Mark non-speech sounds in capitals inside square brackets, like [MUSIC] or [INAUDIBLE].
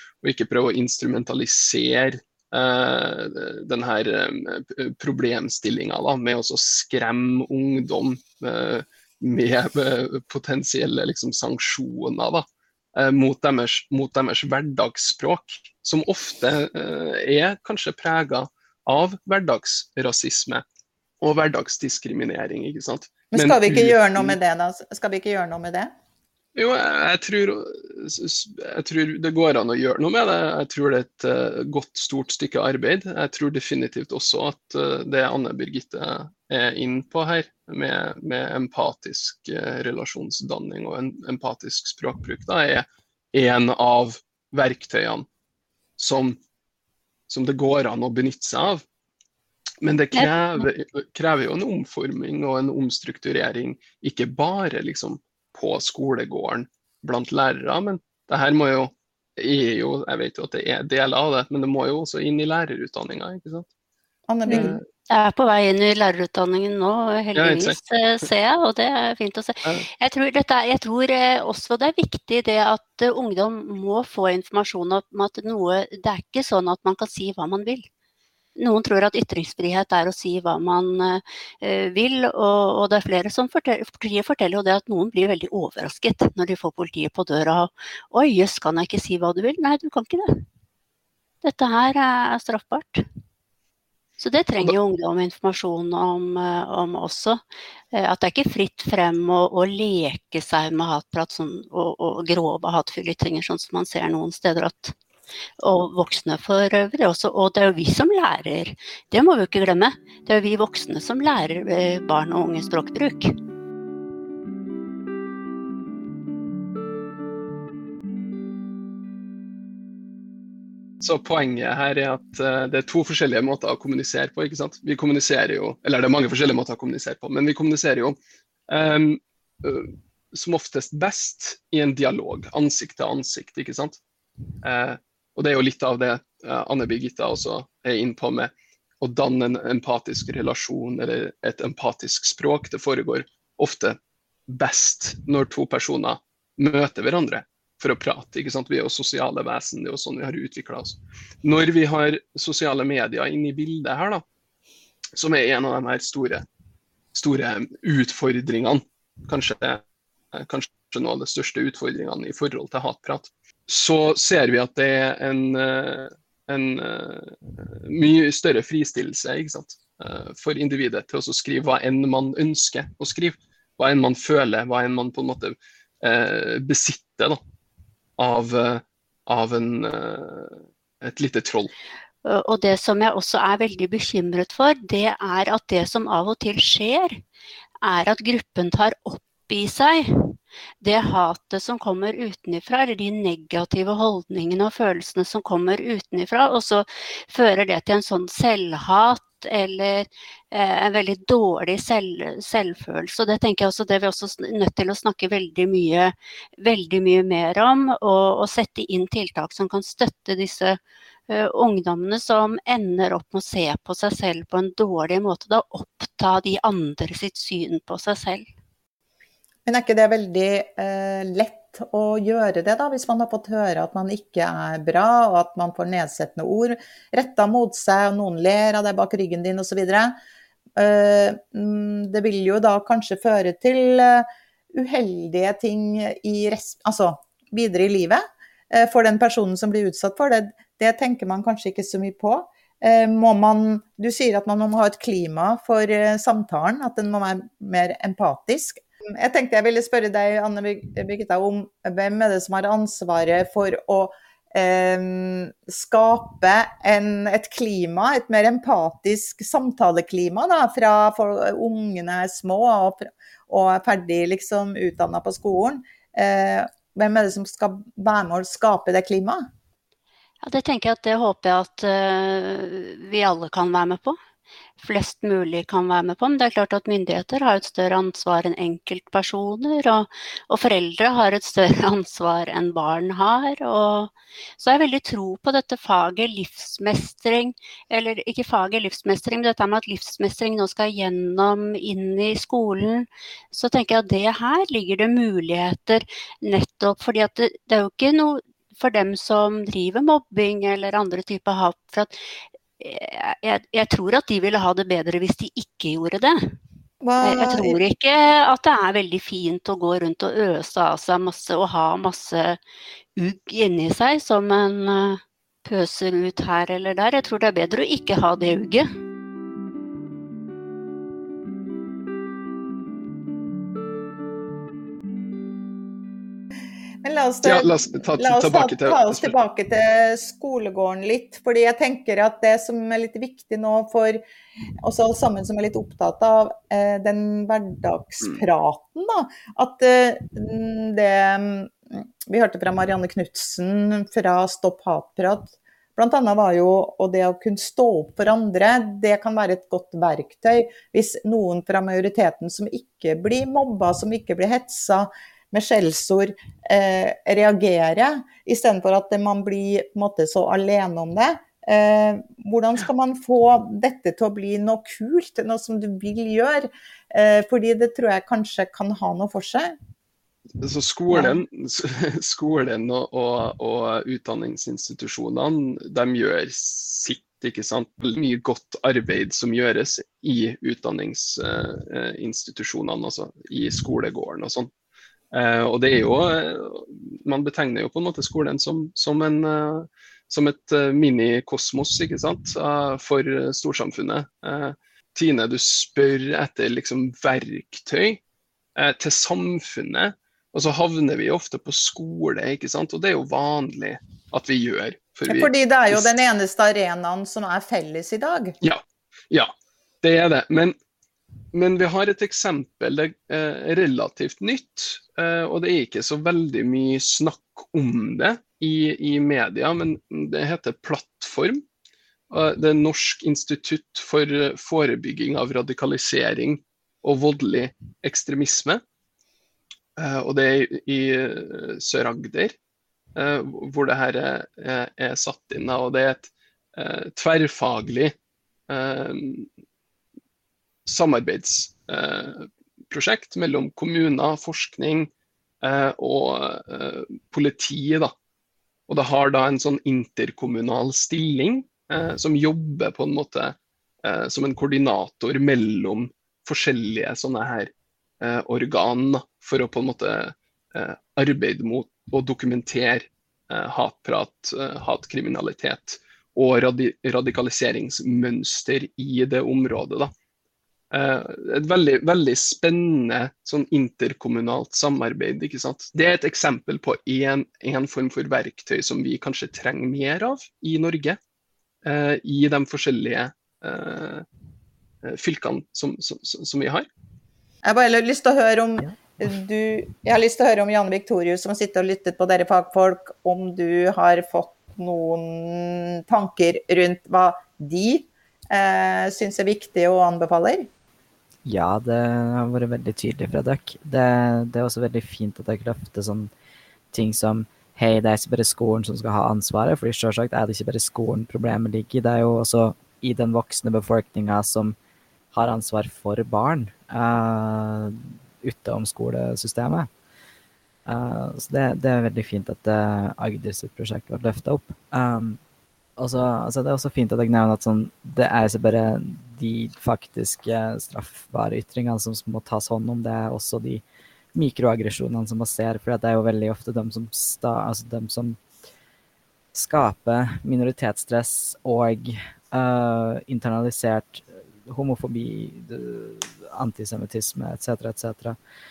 Og ikke prøve å instrumentalisere eh, denne eh, problemstillinga med å skremme ungdom eh, med eh, potensielle liksom, sanksjoner da, eh, mot, deres, mot, deres, hverdagsspråk, som ofte er kanskje prega av hverdagsrasisme og hverdagsdiskriminering. Men skal vi ikke gjøre noe med det, da? Skal vi ikke gjøre noe med det? Jo, jeg tror, jeg tror, det går an å gjøre noe med det. Jeg tror det er et uh, godt, stort stykke arbeid. Jeg tror definitivt også at uh, det Anne Birgitte er inne på her, med, med empatisk uh, relasjonsdanning og en empatisk språkbruk, da, er en av verktøyene som, som det går an å benytte seg av. Men det krever, krever, jo en omforming og en omstrukturering, ikke bare liksom på skolegården blant lærere. Men det her må jo, jo Jeg vet jo at det er deler av det, men det må jo også inn i lærerutdanninga, ikke sant. Anne mm. Jeg er på vei inn i lærerutdanningen nå, heldigvis, ja, ser jeg, og det er fint å se. Jeg tror, dette, jeg tror, eh, også det er viktig det at eh, ungdom må få informasjon om at noe Det er ikke sånn at man kan si hva man vil. Noen tror at ytringsfrihet er å si hva man uh, vil, og, og, det er flere som forteller, politiet forteller jo det at noen blir veldig overrasket når de får politiet på døra. Oi, jøss, kan jeg ikke si hva du vil? Nei, du kan ikke det. Dette her er straffbart. Så det trenger jo ungdom informasjon om, eh, om, også. Eh, at det er ikke fritt frem å, å leke seg med hatprat sånn, og, og, grove hatefulle ytringer, sånn som man ser noen steder at og voksne for øvrig også. Og det er jo vi som lærer, det må vi ikke glemme. Det er jo vi voksne som lærer eh, barn og unge språkbruk. Så poenget her er at uh, det er to forskjellige måter å kommunisere på. ikke sant? Vi kommuniserer jo, eller det er mange forskjellige måter å kommunisere på, men vi kommuniserer jo um, som oftest best i en dialog, ansikt til ansikt. ikke sant? Uh, og Det er jo litt av det uh, Anne Birgitta også er inne på med å danne en empatisk relasjon eller et empatisk språk. Det foregår ofte best når to personer møter hverandre for å prate. ikke sant? Vi er jo sosiale vesen, det er jo sånn vi har utvikla oss. Når vi har sosiale medier inne i bildet her, da, som er en av de her store, store utfordringene, kanskje, kanskje noen av de største utfordringene i forhold til hatprat, så ser vi at det er en, eh, en uh, mye større fristillelse uh, for individet til å skrive hva enn man ønsker å skrive. Hva enn man føler, hva enn man på en måte besitter da, av, av en, et lite troll. Og det som jeg også er veldig bekymret for, det er at det som av og til skjer, er at gruppen tar opp i seg det hatet som kommer utenifra, eller de negative holdningene og følelsene som kommer utenifra, og så fører det til en sånn selvhat eller eh, en veldig dårlig selv, selvfølelse. Og det tenker jeg også, det er vi også nødt til å snakke veldig mye, veldig mye mer om, og, og, sette inn tiltak som kan støtte disse eh, ungdommene som ender opp med å se på seg selv på en dårlig måte. Da oppta de andre sitt syn på seg selv. Men er ikke det veldig eh, lett å gjøre det, da, hvis man har fått høre at man ikke er bra, og at man får nedsettende ord retta mot seg, og noen ler av deg bak ryggen din osv. Eh, mm, det vil jo da kanskje føre til eh, uheldige ting i rest, altså videre i livet eh, for den personen som blir utsatt for det. Det tenker man kanskje ikke så mye på. Eh, må man, du sier at man må ha et klima for eh, samtalen, at den må være mer empatisk. Jeg tenkte jeg ville spørre deg, Anne Birgitta, om hvem er det som har ansvaret for å eh, skape en, et klima, et mer empatisk samtaleklima, da, fra ungene er små og, og er ferdig liksom utdanna på skolen. Eh, hvem er det som skal være med å skape det klimaet? Ja, det tenker jeg at det håper jeg at uh, vi alle kan være med på. Flest mulig kan være med på. Men det er klart at myndigheter har et større ansvar enn enkeltpersoner. Og, og foreldre har et større [LAUGHS] ansvar enn barn har. Og, så har jeg veldig tro på dette faget livsmestring. Eller ikke faget livsmestring, men dette med at livsmestring nå skal gjennom inn i skolen. Så tenker jeg at det her ligger det muligheter nettopp fordi at det, det er jo ikke noe for dem som driver mobbing eller andre typer hat. For jeg, jeg, tror at de ville ha det bedre hvis de ikke gjorde det. Jeg, jeg, tror ikke at det er veldig fint å gå rundt og øse av seg masse og ha masse ugg inni seg som en eh, pøser ut her eller der. Jeg tror det er bedre å ikke ha det ugget. Men la oss, ja, la oss, ta, la oss ta, ta, oss tilbake til skolegården litt. fordi jeg tenker at det som er litt viktig nå for oss alle sammen som er litt opptatt av eh, den hverdagspraten, da, at eh, det Vi hørte fra Marianne Knutsen fra Stopp hatprat. Blant annet var jo og det å kunne stå opp for andre, det kan være et godt verktøy hvis noen fra majoriteten som ikke blir mobba, som ikke blir hetsa, med skjellsord eh, reagere, istedenfor at man blir måte så alene om det. Eh, hvordan skal man få dette til å bli noe kult, noe som du vil gjøre? Eh, fordi det tror jeg kanskje kan ha noe for seg. Så skolen, [LAUGHS] skolen og, og, og, utdanningsinstitusjonene de gjør sitt. ikke sant? Mye godt arbeid som gjøres i utdanningsinstitusjonene, altså i skolegården og sånn. Uh, og det er jo eh, Man betegner jo på en måte skolen som, som, en, uh, som et minikosmos ikke sant? for storsamfunnet. Tine, du spør etter liksom verktøy til samfunnet, og så havner vi ofte på skole, ikke sant? og det er jo vanlig at vi gjør. For vi, Fordi det er jo den eneste arenaen som er felles i dag? Ja, ja det er det. Men men vi har et eksempel, det er relativt nytt. Eh, og det er ikke så veldig mye snakk om det i, i media, men det heter Plattform. Det er Norsk institutt for forebygging av radikalisering og voldelig ekstremisme. Eh, og det er i Sør-Agder eh, hvor det her er, er, satt inn. Og det er et tverrfaglig samarbeidsprosjekt mellom kommuner, forskning eh, og eh, politiet. Da. Og det har da en sånn interkommunal stilling eh, som jobber på en måte som en koordinator mellom forskjellige sånne her organ for å på en måte arbeide mot og dokumentere hatprat, hatkriminalitet og radikaliseringsmønster i det området. da. Eh, et veldig, veldig spennende sånn interkommunalt samarbeid. ikke sant? Det er et eksempel på én form for verktøy som vi kanskje trenger mer av i Norge. Eh, I de forskjellige eh, fylkene som, som, som, vi har. Jeg har bare lyst til å høre om du Jeg har lyst til å høre om Janne Victorius som sitter og lyttet på dere fagfolk, om du har fått noen tanker rundt hva de eh, syns er viktig og anbefaler? Ja, det har vært veldig tydelig fra dere. Det, det, er også veldig fint at dere løfter sånn ting som hei, det er ikke bare skolen som skal ha ansvaret, fordi selvsagt er det ikke bare skolen problemet ligger i. Det er jo også i den voksne befolkninga som har ansvar for barn uh, utenom skolesystemet. Uh, så det, det, er veldig fint at uh, Agders sitt prosjekt ble løfta opp. Um, også, altså det er også fint at jeg nevner at sånn, det er ikke bare de faktiske straffbare ytringene som må tas hånd om, det er også de mikroaggresjonene som man ser. For det er jo veldig ofte dem som, sta, altså dem som skaper minoritetsstress og uh, internalisert homofobi, antisemittisme etc., etc.